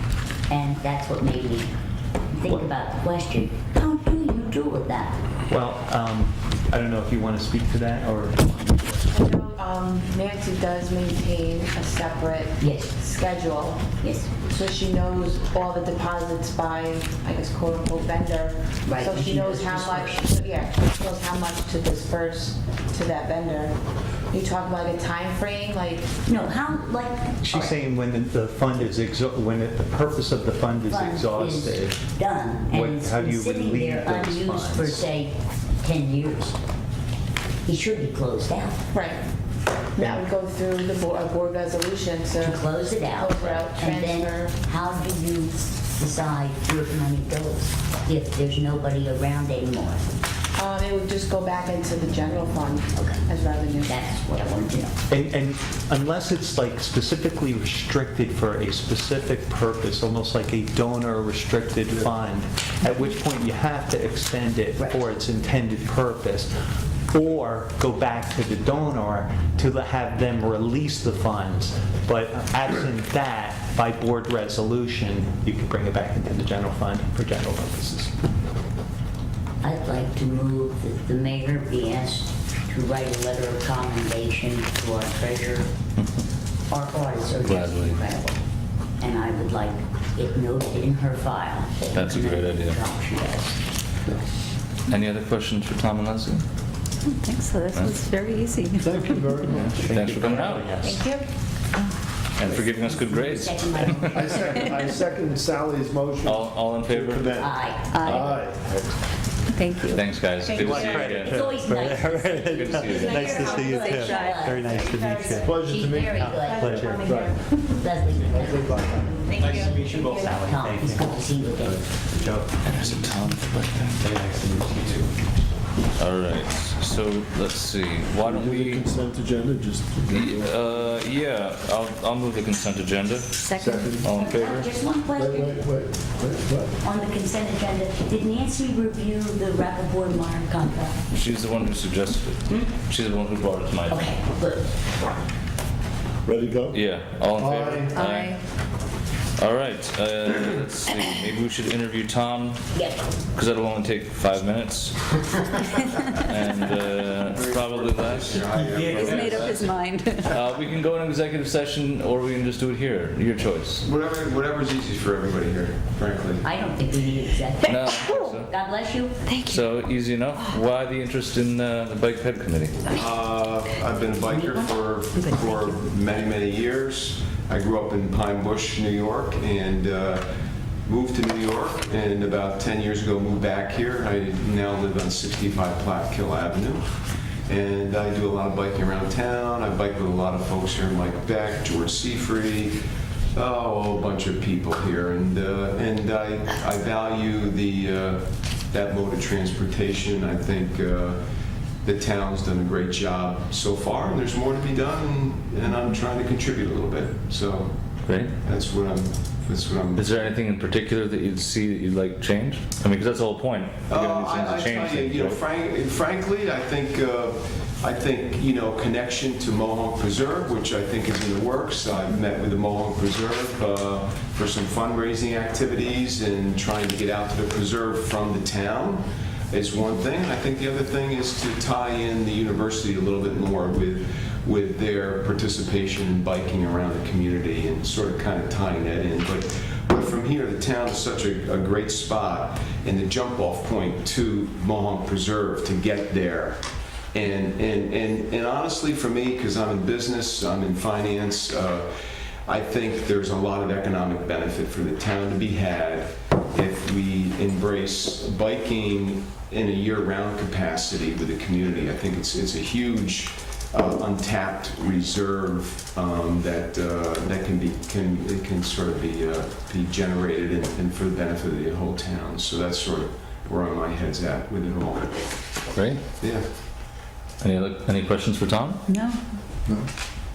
and that's what made me think about the question, how do you deal with that? Well, um, I don't know if you want to speak to that, or, I know um, Nancy does maintain a separate Yes. schedule, Yes, so she knows all the deposits by, I guess quote unquote vendor. Right, So and she she knows knows how much, dispersion. yeah, she knows how much to disperse to that vendor. You talk about a time frame, like, no, how, like. she's saying when the the fund is, exha- when it- the purpose of the fund is fund is exhausted. Done, What- and it's how do been you sitting relieve there those unused for, funds? say, ten years. It should be closed out, right, that would go through the board, a board resolution to to, close it out. Close it out, And then, transfer. how do you decide where the money goes if there's nobody around anymore? um, it would just go back into the general fund Okay. as revenue. That's what I wanted to know. And, and unless it's like specifically restricted for a specific purpose, almost like a donor restricted fund, at which point you have to extend it Right. for its intended purpose, or go back to the donor to the- have them release the funds. But absent that, by board resolution, you can bring it back into the general fund for general purposes. I'd like to move that the mayor be asked to write a letter of commendation to our treasurer. Our audits are just Gladly. incredible, and I would like it noted in her file. that we That's a great commend the idea. job she does. Any other questions for Tom and Leslie? I don't think so. This was very easy. Thank you very much. Thanks for coming out Thank you. and for giving us good grades. Second by- I second, I second Sally's motion. All, all in to favor? commend. Aye. Aye. Thank you. Thanks, guys. Good to see you It's again. always nice. to see her. Good to see you. again. Nice to see you, She's too. very good. nice to meet you. Pleasure She's to meet very you. good. Pleasure. Leslie, good night. Goodbye. Nice to meet you both. Tom, it's good to see you again. Joe. There's a ton of questions. Very nice to meet you too. All right, so let's see, why don't The we, consent agenda, just uh, yeah, I'll, I'll move the consent agenda. Second, second. All in favor? Uh, Just one Wait, question. wait, wait, wait, what? on the consent agenda, did Nancy review the Rappaport Modern contract? She's the one who suggested it. She's the one who brought it to my attention. Okay, good. Ready to go? Yeah, all in favor? aye. All right, uh, let's see, maybe we should interview Tom, Yeah, because that'll only take five minutes. And uh, probably less. He's made up his mind. Uh, we can go in executive session, or we can just do it here. Your choice. Whatever, whatever's easiest for everybody here, frankly. I don't think we need exactly. No, I think so. God bless you. So easy enough. Why the interest in uh, the bike ped committee? Uh, I've been a biker for, for many, many years. I grew up in Pine Bush, New York, and uh, moved to New York, and about 10 years ago moved back here. I now live on 65 Platkill Avenue, and I do a lot of biking around town. I bike with a lot of folks here, Mike Beck, George Seafree, oh, a whole bunch of people here, and, uh, and I, I value the, uh, that mode of transportation. I think uh, the town's done a great job so far, and there's more to be done, and- and I'm trying to contribute a little bit, so Right? that's what I'm, that's what I'm. Is there anything in particular that you'd see that you'd like changed? I mean, because that's the whole point. We're gonna do Uh, things I, I to change tell you, things, you know, right? frank, frankly, I think, uh, I think, you know, connection to Mohonk Preserve, which I think is in the works. I've met with the Mohonk Preserve uh, for some fundraising activities and trying to get out to the preserve from the town is one thing. I think the other thing is to tie in the university a little bit more with, with their participation in biking around the community and sort of kind of tying that in. But, but from here, the town is such a, a great spot and the jump off point to Mohonk Preserve to get there. And, and, and, and honestly, for me, because I'm in business, I'm in finance, uh, I think there's a lot of economic benefit for the town to be had if we embrace biking in a year-round capacity with the community. I think it's, it's a huge uh, untapped reserve um, that, uh, that can be, can, it can sort of be, uh, be generated and and for the benefit of the whole town. So that's sort of where my head's at with it all. Right? Yeah. Any other, any questions for Tom? No,